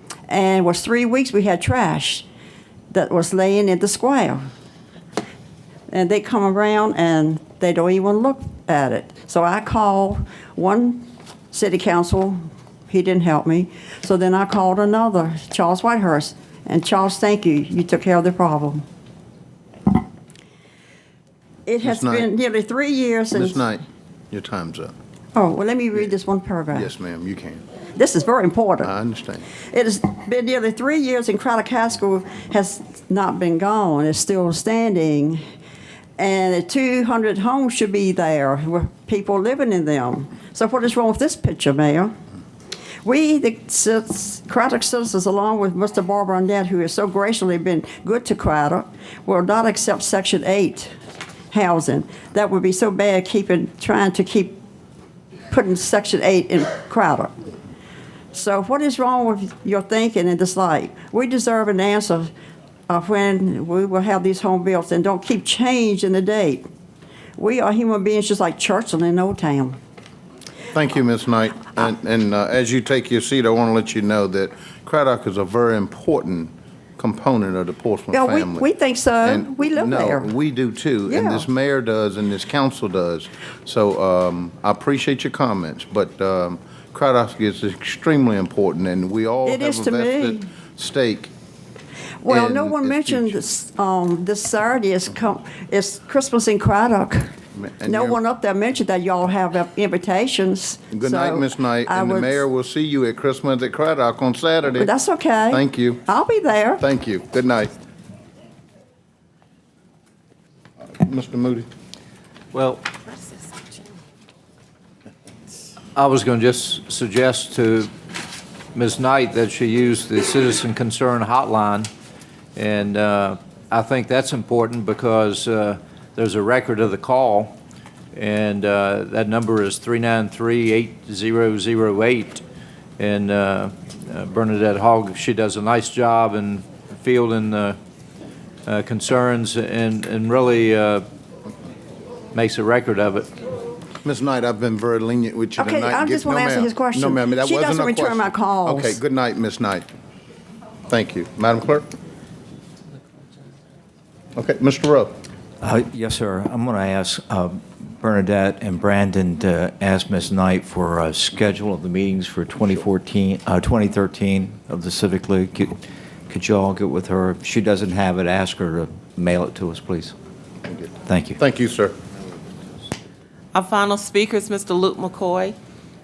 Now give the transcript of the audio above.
And it was three weeks we had trash that was laying in the square. And they come around and they don't even look at it. So I called one city council, he didn't help me. So then I called another, Charles Whitehurst. And Charles, thank you, you took care of the problem. It has Knight. been nearly three years since. Ms. Knight, your time's up. Oh, well, let me read this one paragraph. Yes, ma'am, you can. This is very important. I understand. It has been nearly three years and Craddock High School has not been gone. It's still standing. And 200 homes should be there with people living in them. So what is wrong with this picture, Mayor? We, the cits- Craddock citizens, along with Mr. Barbara Annette, who has so graciously been good to Craddock, will not accept Section 8 housing. That would be so bad keeping, trying to keep putting Section 8 in Craddock. So what is wrong with your thinking and this light? We deserve an answer of when we will have these home built and don't keep changing the date. We are human beings just like Churchill in Old Town. Thank you, Ms. Knight. And, and uh, as you take your seat, I want to let you know that Craddock is a very important component of the Portsmouth Yeah, we- family. we think so. And- We live there. No, we do too. And Yeah. this mayor does, and this council does. So um, I appreciate your comments, but um, Craddock is extremely important, and we all It have is a to me. vested stake. Well, no And one it's mentioned future. this, um, this Saturday is come, is Christmas in Craddock. And No you're- one up there mentioned that y'all have uh, invitations. Good night, so Ms. Knight, I and the would- mayor will see you at Christmas at Craddock on Saturday. But that's okay. Thank you. I'll be there. Thank you. Good night. Mr. Moody? Well, I was going to just suggest to Ms. Knight that she use the citizen concern hotline, and uh, I think that's important because uh, there's a record of the call, and uh, that number is 393-8008, and uh, uh, Bernadette Hogg, she does a nice job in fielding the uh, concerns and and really uh, makes a record of it. Ms. Knight, I've been very lenient with you Okay, tonight. I just Get- wanna no, answer ma'am. his question. No, ma'am, that She wasn't a question. doesn't return my calls. Okay, good night, Ms. Knight. Thank you. Madam Clerk? Okay, Mr. Rowe? Uh, Yes, sir. I'm going to ask uh, Bernadette and Brandon to ask Ms. Knight for a schedule of the meetings for 2014, uh, 2013 of the Civic League. Could- Could you all get with her? If she doesn't have it, ask her to mail it to us, please. Thank you. Thank you, sir. Our final speaker is Mr. Luke McCoy.